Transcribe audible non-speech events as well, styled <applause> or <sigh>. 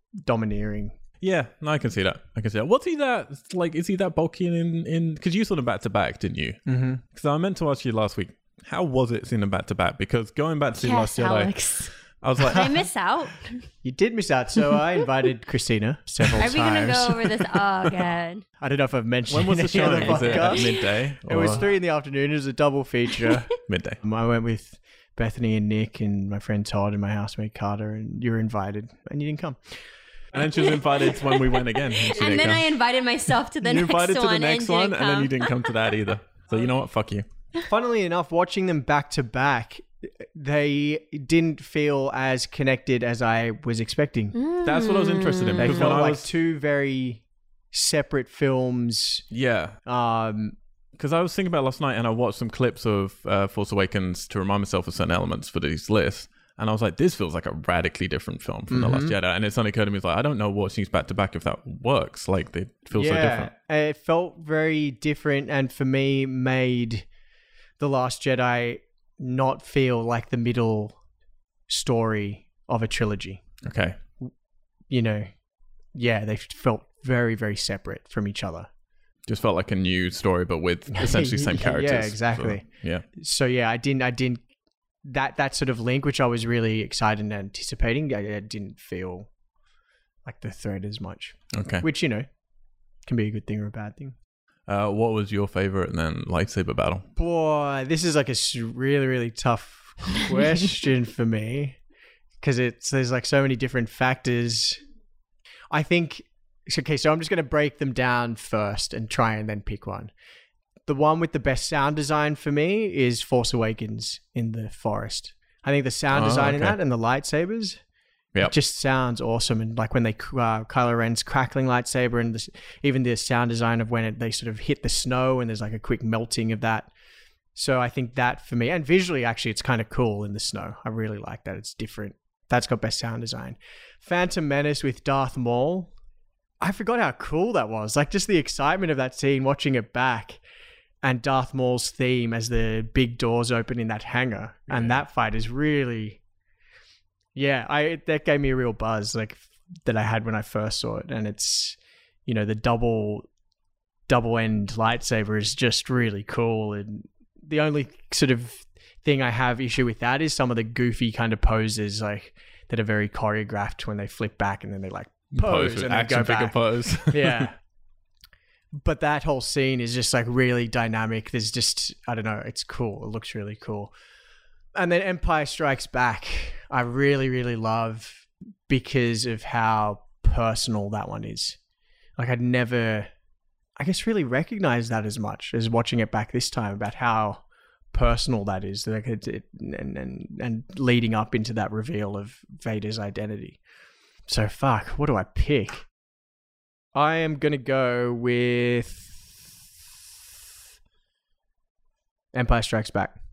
domineering. yeah, no, I can see that. I can see that. What's he that like? Is he that bulky in in? Because you saw them back to back, didn't you? Mm-hmm. Because I meant to ask you last week. How was it seeing them back to back? Because going back to Last yes, Jedi, Alex. <laughs> I was like, Did <laughs> I <laughs> miss out? You did miss out, so I invited Christina several Are we gonna times. go <laughs> over this oh again? I don't know if I've mentioned when <laughs> was the show? any other Was it at podcast. midday? It was or- three in the afternoon. It was a <laughs> double feature. midday. Um, I went with Bethany and Nick and my friend Todd and my housemate Carter, and you were invited, and you didn't come. And then she was invited to when we went <laughs> again. She didn't and then come. I invited myself to the <laughs> you next invited to one the next and one, didn't and then come. you didn't come to that either. So you know what? Fuck you. Funnily enough, watching them back to back, they didn't feel as connected as I was expecting. That's what I was interested in They because when I felt like was two very separate films. yeah, Um, because I was thinking about it last night, and I watched some clips of uh, Force Awakens to remind myself of certain elements for these lists. And I was like, this feels like a radically different film from The Last Mm-hmm. Jedi. And it suddenly occurred to me, it's like, I don't know watching these back to back if that works. Like, they feel so different. It felt very different, and for me, made The Last Jedi not feel like the middle story of a trilogy. Okay. You know, yeah, they felt very, very separate from each other. Just felt like a new story, but <laughs> with essentially same Yeah, characters. exactly. So, yeah. So yeah, I didn't, I didn't that that sort of link, which I was really excited and anticipating, I, I didn't feel like the thread as much, Okay. which you know can be a good thing or a bad thing. Uh, what was your favorite then lightsaber battle? Boy, this is like a s- really, really tough question for me because it's there's like so many different factors. I think it's okay, so I'm just gonna break them down first and try and then pick one. The one with the best sound design for me is Force Awakens in the forest. I think the sound Oh, design in okay. that and the lightsabers Yep. it just sounds awesome. And like when they uh, Kylo Ren's crackling lightsaber, and this, even the sound design of when it, they sort of hit the snow, and there's like a quick melting of that. So I think that for me, and visually, actually, it's kind of cool in the snow. I really like that. It's different. That's got best sound design. Phantom Menace with Darth Maul. I forgot how cool that was. Like, just the excitement of that scene, watching it back, and Darth Maul's theme as the big doors open in that hangar. And that fight is really, yeah, I that gave me a real buzz, like, that I had when I first saw it. And it's, you know, the double double end lightsaber is just really cool and the only sort of thing I have issue with that is some of the goofy kind of poses like that are very choreographed when they flip back and then they like pose, with and then go action figure back. pose. <laughs> yeah. But that whole scene is just like really dynamic. There's just I don't know, it's cool. It looks really cool. And then Empire Strikes Back, I really really love because of how personal that one is. Like I'd never I guess really recognize that as much as watching it back this time about how personal that is like it, it, and, and and leading up into that reveal of Vader's identity. So fuck, what do I pick? I am gonna go with Empire Strikes Back.